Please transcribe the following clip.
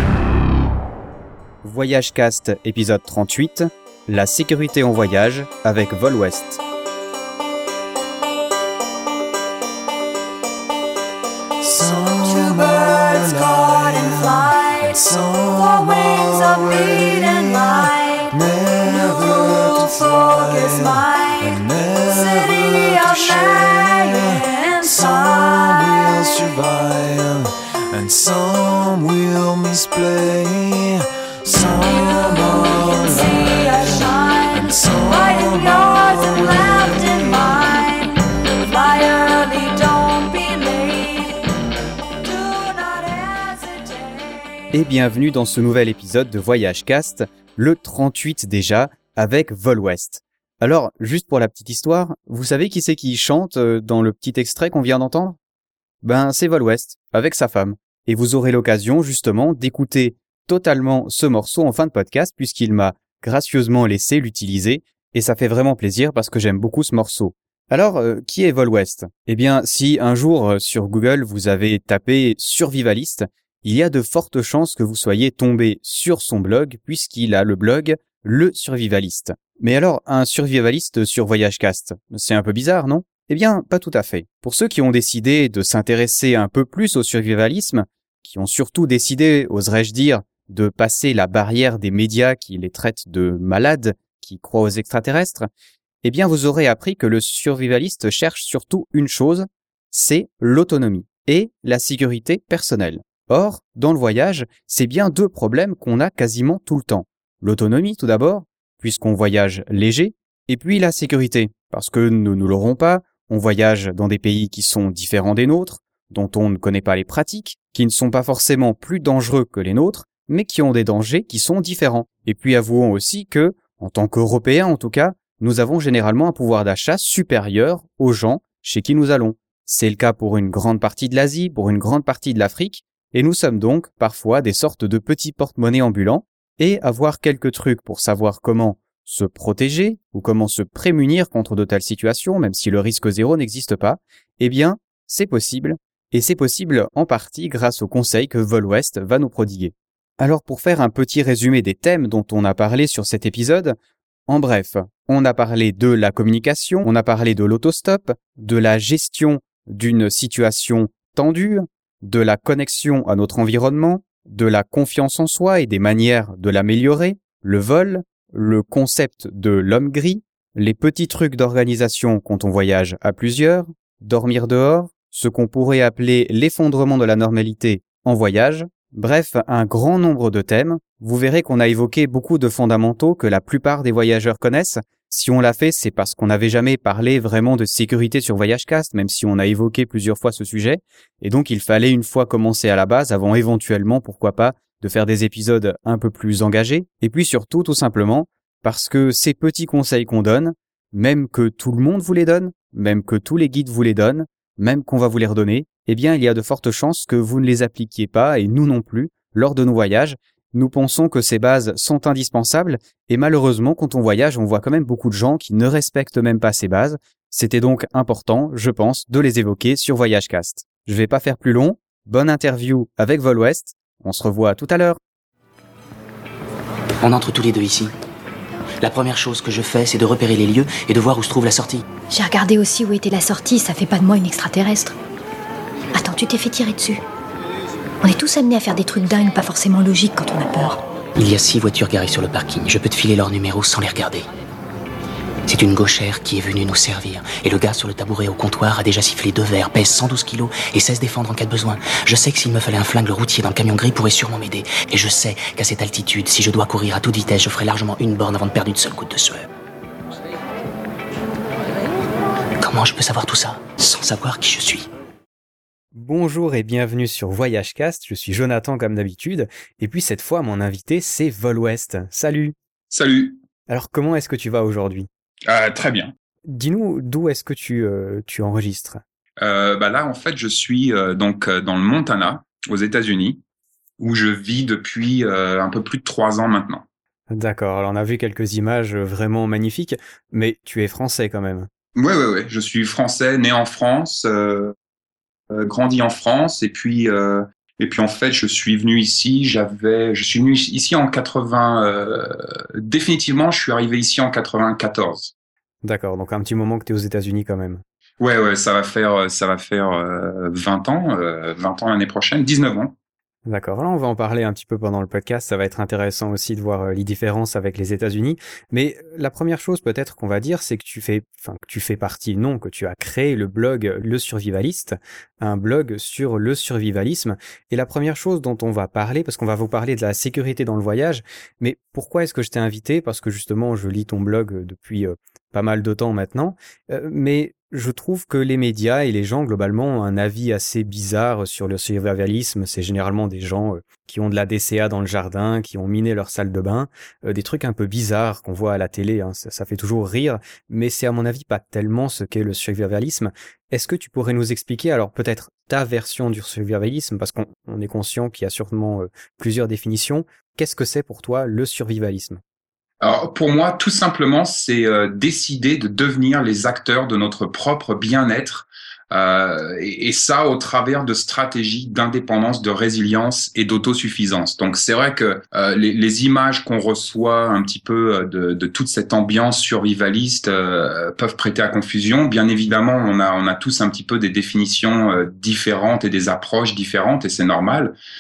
Voyage Cast, épisode 38. La sécurité en voyage avec Vol West. Survive and some will misplay. Some are See alive us shine, and some right in yours and left in mine. Fly early, don't be late. Do not hesitate. Et bienvenue dans ce nouvel épisode de Voyage Cast, le 38 déjà, avec Vol West. Alors, juste pour la petite histoire, vous savez qui c'est qui chante euh, dans le petit extrait qu'on vient d'entendre? Ben, c'est Vol West, avec sa femme. Et vous aurez l'occasion, justement, d'écouter totalement ce morceau en fin de podcast, puisqu'il m'a gracieusement laissé l'utiliser, et ça fait vraiment plaisir parce que j'aime beaucoup ce morceau. Alors, euh, qui est Vol West? Eh bien, si un jour euh, sur Google vous avez tapé survivaliste, il y a de fortes chances que vous soyez tombé sur son blog, puisqu'il a le blog Le Survivaliste. Mais alors, un survivaliste sur VoyageCast, c'est un peu bizarre, non? Eh bien, pas tout à fait. Pour ceux qui ont décidé de s'intéresser un peu plus au survivalisme, qui ont surtout décidé, oserais-je dire, de passer la barrière des médias qui les traitent de malades, qui croient aux extraterrestres, eh bien vous aurez appris que le survivaliste cherche surtout une chose, c'est l'autonomie et la sécurité personnelle. Or, dans le voyage, c'est bien deux problèmes qu'on a quasiment tout le temps. L'autonomie tout d'abord, puisqu'on voyage léger, et puis la sécurité, parce que nous ne l'aurons pas, on voyage dans des pays qui sont différents des nôtres, dont on ne connaît pas les pratiques, qui ne sont pas forcément plus dangereux que les nôtres, mais qui ont des dangers qui sont différents. Et puis avouons aussi que, en tant qu'Européens en tout cas, nous avons généralement un pouvoir d'achat supérieur aux gens chez qui nous allons. C'est le cas pour une grande partie de l'Asie, pour une grande partie de l'Afrique, et nous sommes donc parfois des sortes de petits porte-monnaies ambulants, et avoir quelques trucs pour savoir comment se protéger ou comment se prémunir contre de telles situations, même si le risque zéro n'existe pas, eh bien, c'est possible, et c'est possible en partie grâce aux conseils que Vol West va nous prodiguer. Alors pour faire un petit résumé des thèmes dont on a parlé sur cet épisode, en bref, on a parlé de la communication, on a parlé de l'autostop, de la gestion d'une situation tendue, de la connexion à notre environnement, de la confiance en soi et des manières de l'améliorer, le vol, le concept de l'homme gris, les petits trucs d'organisation quand on voyage à plusieurs, dormir dehors, ce qu'on pourrait appeler l'effondrement de la normalité en voyage, bref, un grand nombre de thèmes. Vous verrez qu'on a évoqué beaucoup de fondamentaux que la plupart des voyageurs connaissent. Si on l'a fait, c'est parce qu'on n'avait jamais parlé vraiment de sécurité sur VoyageCast, même si on a évoqué plusieurs fois ce sujet. Et donc il fallait une fois commencer à la base avant éventuellement, pourquoi pas, de faire des épisodes un peu plus engagés. Et puis surtout, tout simplement, parce que ces petits conseils qu'on donne, même que tout le monde vous les donne, même que tous les guides vous les donnent, même qu'on va vous les redonner, eh bien il y a de fortes chances que vous ne les appliquiez pas, et nous non plus, lors de nos voyages. Nous pensons que ces bases sont indispensables, et malheureusement quand on voyage, on voit quand même beaucoup de gens qui ne respectent même pas ces bases. C'était donc important, je pense, de les évoquer sur VoyageCast. Je vais pas faire plus long. Bonne interview avec Vol West. On se revoit tout à l'heure. On entre tous les deux ici. La première chose que je fais, c'est de repérer les lieux et de voir où se trouve la sortie. J'ai regardé aussi où était la sortie, ça fait pas de moi une extraterrestre. Attends, tu t'es fait tirer dessus. On est tous amenés à faire des trucs dingues, pas forcément logiques quand on a peur. Il y a six voitures garées sur le parking. Je peux te filer leur numéro sans les regarder. C'est une gauchère qui est venue nous servir. Et le gars sur le tabouret au comptoir a déjà sifflé deux verres, pèse 112 kilos et sait se défendre en cas de besoin. Je sais que s'il me fallait un flingue, le routier dans le camion gris pourrait sûrement m'aider. Et je sais qu'à cette altitude, si je dois courir à toute vitesse, je ferai largement une borne avant de perdre une seule goutte de sueur. Comment je peux savoir tout ça sans savoir qui je suis? Bonjour et bienvenue sur VoyageCast, je suis Jonathan comme d'habitude, et puis cette fois mon invité c'est Vol West. Salut Salut. Alors comment est-ce que tu vas aujourd'hui? Euh, très bien. Dis-nous d'où est-ce que tu, euh, tu enregistres? Euh, bah là, en fait, je suis donc dans le Montana, aux États-Unis, où je vis depuis un peu plus de trois ans maintenant. D'accord, alors on a vu quelques images vraiment magnifiques, mais tu es français quand même. Ouais, ouais, ouais. Je suis français, né en France, grandi en France, et puis Et puis en fait, je suis venu ici, j'avais, je suis venu ici en 80. euh, définitivement, je suis arrivé ici en 94. D'accord, donc un petit moment que tu es aux États-Unis quand même. Ouais, ouais, ça va faire, ça va faire euh, 20 ans, euh, 20 ans l'année prochaine, 19 ans. D'accord, là on va en parler un petit peu pendant le podcast, ça va être intéressant aussi de voir euh, les différences avec les États-Unis, mais euh, la première chose peut-être qu'on va dire, c'est que tu fais enfin que tu fais partie non, que tu as créé le blog Le Survivaliste, un blog sur le survivalisme. Et la première chose dont on va parler parce qu'on va vous parler de la sécurité dans le voyage, mais pourquoi est-ce que je t'ai invité? Parce que justement, je lis ton blog euh, depuis euh, pas mal de temps maintenant, euh, mais je trouve que les médias et les gens globalement ont un avis assez bizarre sur le survivalisme. C'est généralement des gens euh, qui ont de la DCA dans le jardin, qui ont miné leur salle de bain, euh, des trucs un peu bizarres qu'on voit à la télé. hein. Ça, ça fait toujours rire, mais c'est à mon avis pas tellement ce qu'est le survivalisme. Est-ce que tu pourrais nous expliquer alors peut-être ta version du survivalisme, parce qu'on on est conscient qu'il y a sûrement euh, plusieurs définitions. Qu'est-ce que c'est pour toi le survivalisme? Alors pour moi, tout simplement, c'est euh, décider de devenir les acteurs de notre propre bien-être, euh, et, ça au travers de stratégies d'indépendance, de résilience et d'autosuffisance. Donc c'est vrai que euh, les, les images qu'on reçoit un petit peu euh, de, de toute cette ambiance survivaliste euh, peuvent prêter à confusion. Bien évidemment, on a on a tous un petit peu des définitions euh, différentes et des approches différentes, et c'est normal.